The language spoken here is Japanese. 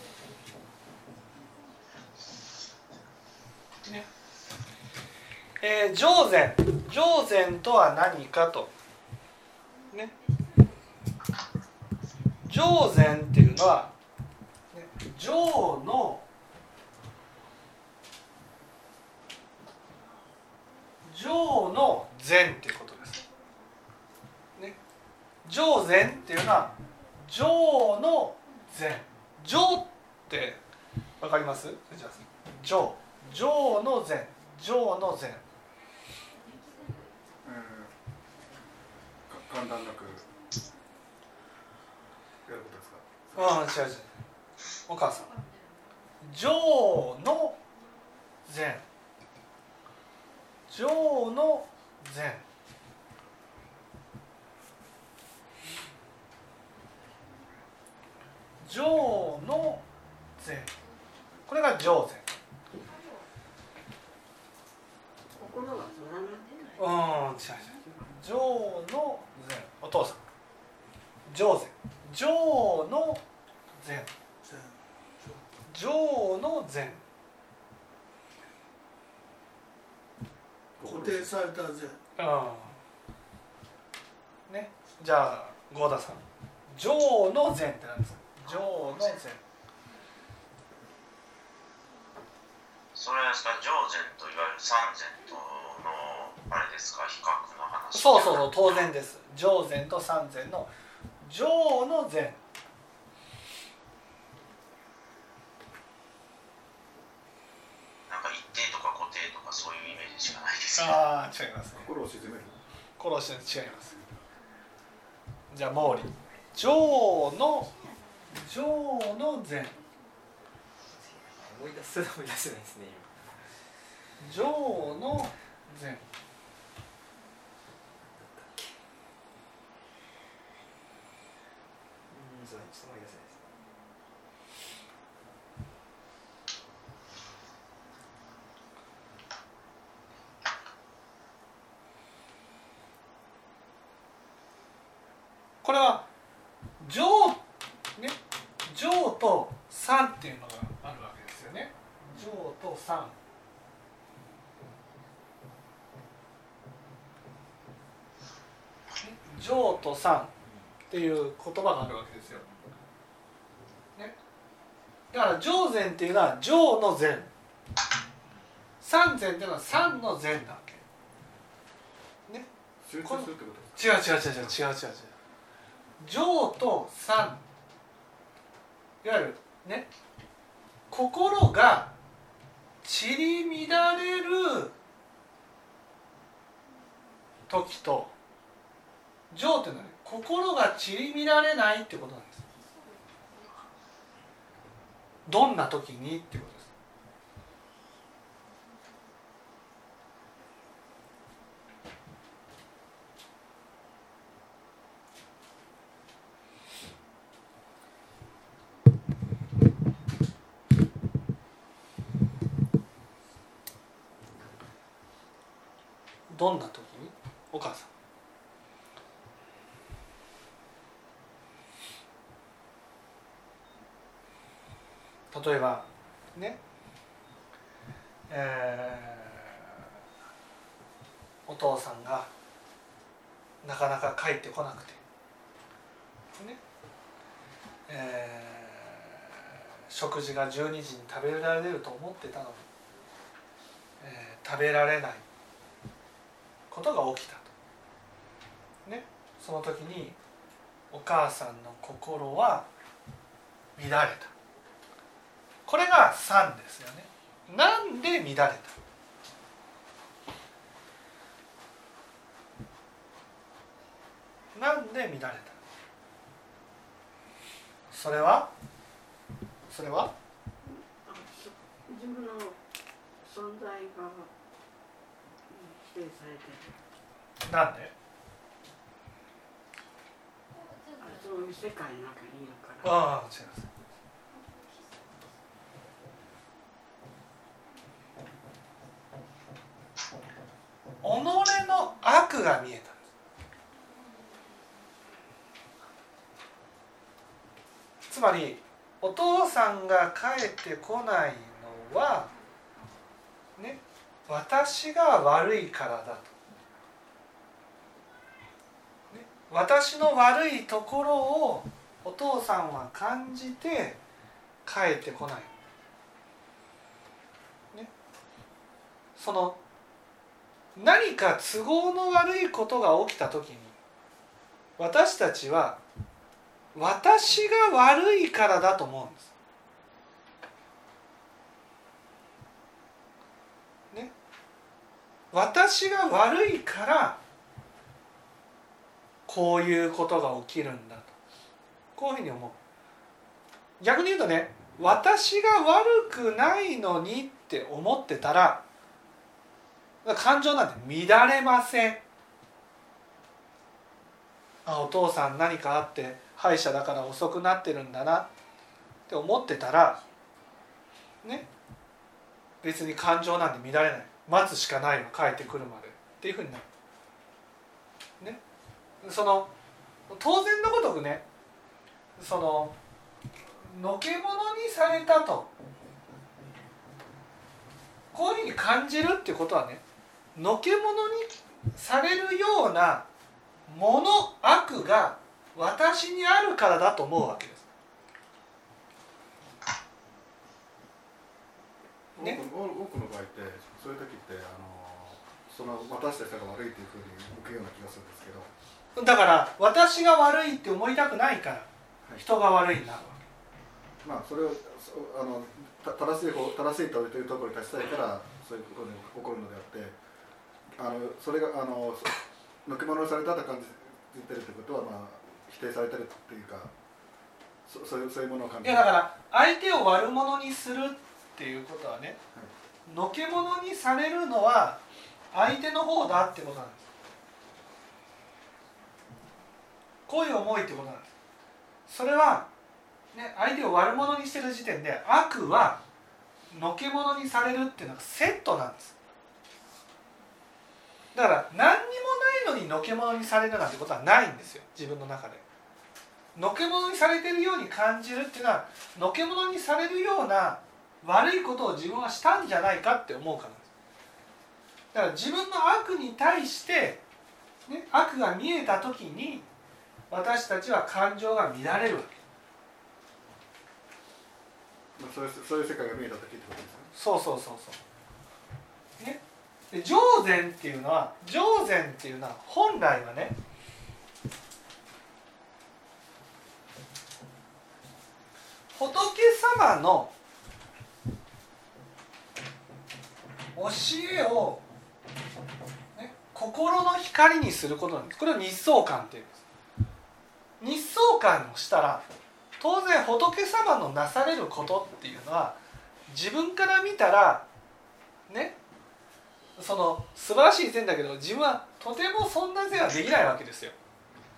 ね。えー、上善上善とは何かと。ね。上善っていうのは、ね、上の上の善っていうことです。ね、上善っていうのは上の善上ってわかります？上。上の善上の善簡単なくやることですか？ああ違う違う。お母さん。上の善上の善上の善これが上善うん違う違う。上の善お父さん。上善上の善上の善固定された善うん。ねじゃあ合田さん。上の善って何ですか？上の善それですか？上善といわゆる三善とのあれですか？比較の話。そうそうそう当然です。上善と三善の上の善違います、ね、心を沈める。心を沈め違います。じゃあ毛利。上の上の善。思い出す思い出せないですね上の善これは上ね上と三っていうのがあるわけですよね。上と三。上と三っていう言葉があるわけですよ、ね、だから上善っていうのは上の善。三善っていうのは三の善だわけ。ね。集中するってこと違う違う違う違う違う違う情と三。いわゆるね。心が散り乱れる。時と。情っていうのは、ね、心が散り乱れないってことなんです。どんな時にってこと。どんな時にお母さん。例えばね。えー、お父さんがなかなか帰ってこなくて。ね。えー、食事が12時に食べられると思ってたのに、えー、食べられない。ことが起きたと。ね。その時にお母さんの心は乱れた。これが3ですよね。なんで乱れた？なんで乱れた？それは？それは？自分の存在が定されてるなんで？そういう世界の中にいるから。ああ違います。己の悪悪が見えたつまりお父さんが帰ってこないのはね私が悪いからだと、私の悪いところをお父さんは感じて帰ってこない、ね、その何か都合の悪いことが起きた時に私たちは私が悪いからだと思うんです。ね、私が悪いからこういうことが起きるんだと。こういうふうに思う。逆に言うとね私が悪くないのにって思ってたら感情なんて乱れません。あお父さん何かあって歯医者だから遅くなってるんだなって思ってたらね別に感情なんて乱れない。待つしかないの帰ってくるまでっていうふうになる。ねその当然のごとくねそののけ者にされたとこういうふうに感じるっていうことはねのけ者にされるようなもの悪が私にあるからだと思うわけです。ね、多くの場合ってそういう時ってあのその私たちが悪いというふうに向くような気がするんですけど。だから私が悪いって思いたくないから。人が悪いにな。るわけ、まあそれをあの正しい方正しいというところに立ちたいからそういうことに起こるのであってあのそれがあののけ者にされたと感じてるってことはまあ否定されてるっていうかそそういうそういうものを感じいやだから相手を悪者にするっていうことはね、はい、のけ者にされるのは相手の方だってことなんです。こういう思いってことなんです。それは、ね、相手を悪者にしてる時点で悪はのけ者にされるっていうのがセットなんです。だから何にもないのにのけ者にされるなんてことはないんですよ。自分の中で。のけ者にされてるように感じるっていうのはのけ者にされるような悪いことを自分はしたんじゃないかって思うからです。だから自分の悪に対して、ね、悪が見えた時に私たちは感情が乱れるわけ。そういうそういう世界が見えた時ってことですね。そうそうそうそう。ね。で上善っていうのは上善っていうのは本来はね仏様の教えを、ね、心の光にすることなんですこれを日相観っていうんです日相観をしたら当然仏様のなされることっていうのは自分から見たらねその素晴らしい善だけど自分はとてもそんな善はできないわけですよ。